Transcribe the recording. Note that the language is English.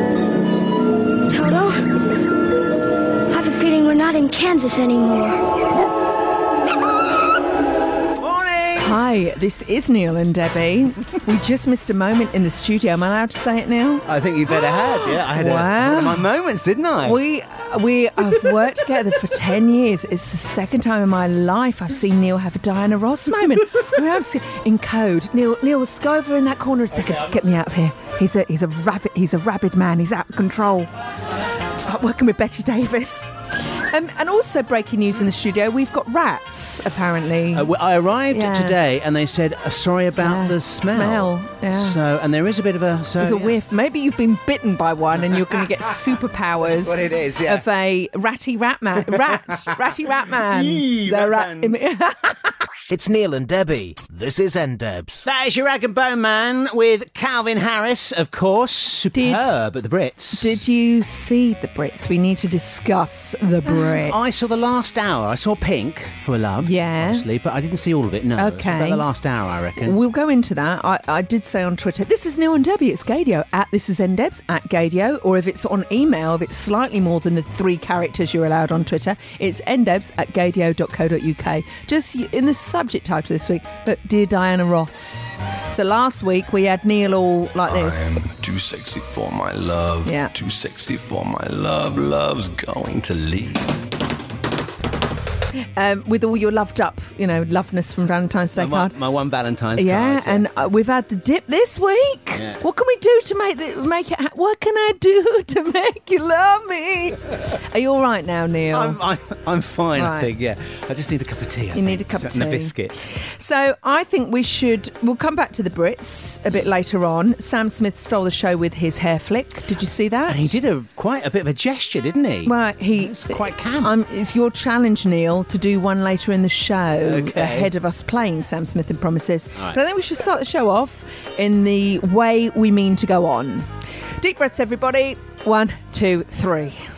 Toto, I have a feeling we're not in Kansas anymore. Hi, this is Neil and Debbie. We just missed a moment in the studio. Am I allowed to say it now? I think you better had. Yeah, I had a- Wow. one of my moments, didn't I? We uh, we have worked together for ten years. It's the second time in my life I've seen Neil have a Diana Ross moment. I mean, I'm se- in code. Neil, Neil, let's go over in that corner a second. Get me out of here. He's a he's a rabid he's a rabid man. He's out of control. It's like working with Betty Davis. Um, and also breaking news in the studio, we've got rats apparently. Uh, well, I arrived Yeah. today and they said, uh, sorry about Yeah, the smell. smell, yeah. So, and there is a bit of a. So, There's a Oh, yeah. whiff. Maybe you've been bitten by one and you're going to get superpowers. That's what it is, yeah. Of a ratty rat man. Rat. ratty rat man. Yee, The rat rat- It's Neil and Debbie. This is NDebs. That is your rag and bone man with Calvin Harris, of course. Did- Superb at the Brits. Did you see the Brits? We need to discuss the Brits. I saw the last hour. I saw Pink, who I loved, Yeah. obviously, but I didn't see all of it. No, It was Okay. about the last hour, I reckon. We'll go into that. I, I did say on Twitter, this is Neil and Debbie, it's Gadio, at this is Ndebs, at Gadio, or if it's on email, if it's slightly more than the three characters you're allowed on Twitter, it's ndebs at gadio.co.uk. Just y- in the subject title this week, but Dear Diana Ross. So last week we had Neil all like this. I'm too sexy for my love. Yeah. Too sexy for my love. Love's going to leave. Um, with all your loved up, you know, loveness from Valentine's Day my, one- card. my one Valentine's Yeah, card, and uh, we've had the dip this week. Yeah. What can we do to make the, make it? Ha- what can I do to make you love me? Are you all right now, Neil? I'm, I'm, I'm fine, Right. I think, yeah. I just need a cup of tea. I You need think, a cup of And tea. a biscuit. so I think we should. We'll come back to the Brits a bit later on. Sam Smith stole the show with his hair flick. Did you see that? And he did a quite a bit of a gesture, didn't he? Well, he It's quite camp. Um, it's your challenge, Neil, to do one later in the show Okay. ahead of us playing Sam Smith and Promises. right. But I think we should start the show off in the way we mean to go on. Deep breaths, everybody. One, two, three.